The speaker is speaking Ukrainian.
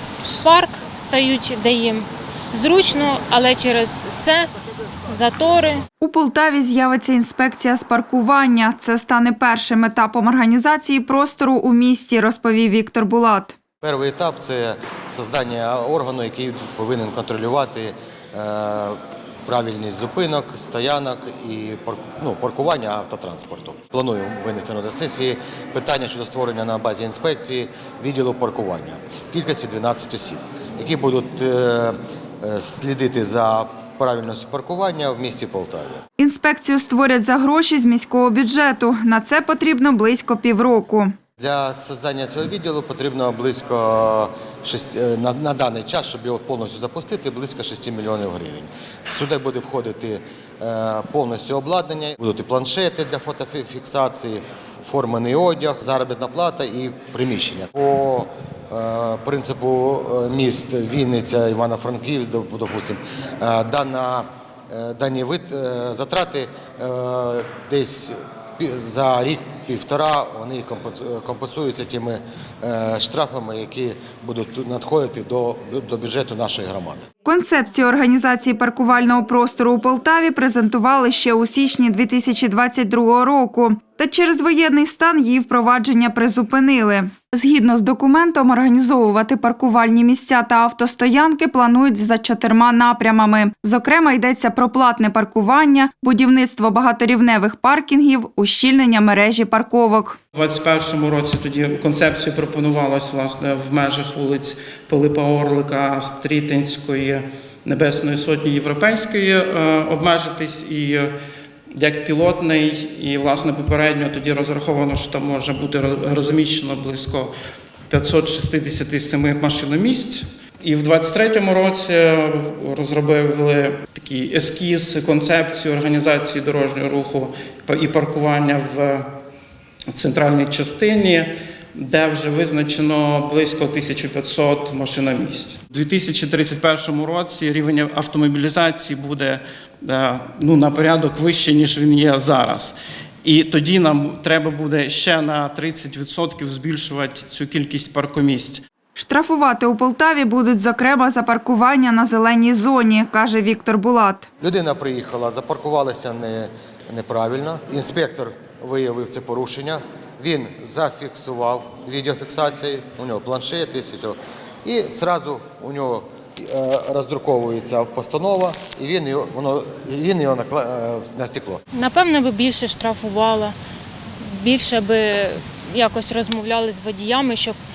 в парк, стають, де їм зручно, але через це затори. У Полтаві з'явиться інспекція з паркування. Це стане першим етапом організації простору у місті, розповів Віктор Булат. Перший етап це створення органу, який повинен контролювати е, правильність зупинок, стоянок і ну, паркування автотранспорту. Планую винести на сесії питання щодо створення на базі інспекції відділу паркування кількості 12 осіб, які будуть е, е, слідити за правильністю паркування в місті Полтаві. Інспекцію створять за гроші з міського бюджету. На це потрібно близько півроку. Для створення цього відділу потрібно близько 6, е, на, на даний час, щоб його повністю запустити, близько 6 мільйонів гривень. Сюди буде входити е, повністю обладнання, будуть і планшети для фотофіксації, формений одяг, заробітна плата і приміщення. По е, принципу е, міст Вінниця, Івано-Франківськ, доп- допустим, е, е, дані вид е, затрати е, десь за рік-півтора вони компенсу- компенсуються тими е, штрафами, які будуть надходити до, до бюджету нашої громади. Концепцію організації паркувального простору у Полтаві презентували ще у січні 2022 року. Та через воєнний стан її впровадження призупинили. Згідно з документом, організовувати паркувальні місця та автостоянки планують за чотирма напрямами. Зокрема, йдеться про платне паркування, будівництво багаторівневих паркінгів, ущільнення мережі парковок. У 2021 році тоді концепцію пропонувалось власне в межах вулиць Пилипа Орлика, Стрітинської, Небесної Сотні Європейської е, обмежитись і як пілотний, і власне попередньо тоді розраховано, що там може бути розміщено близько 567 машиномісць. І в 23-му році розробили такий ескіз, концепцію організації дорожнього руху і паркування в центральній частині, де вже визначено близько 1500 машиномісць. У 2031 році рівень автомобілізації буде е, ну, на порядок вище, ніж він є зараз. І тоді нам треба буде ще на 30% збільшувати цю кількість паркомісць. Штрафувати у Полтаві будуть, зокрема, за паркування на зеленій зоні, каже Віктор Булат. Людина приїхала, запаркувалася не, неправильно. Інспектор виявив це порушення. Він зафіксував відеофіксації, у нього планшет і все. І одразу у нього е, роздруковується постанова, і він його, воно, він його е, на стекло. Напевно, би більше штрафувала, більше би якось розмовляли з водіями, щоб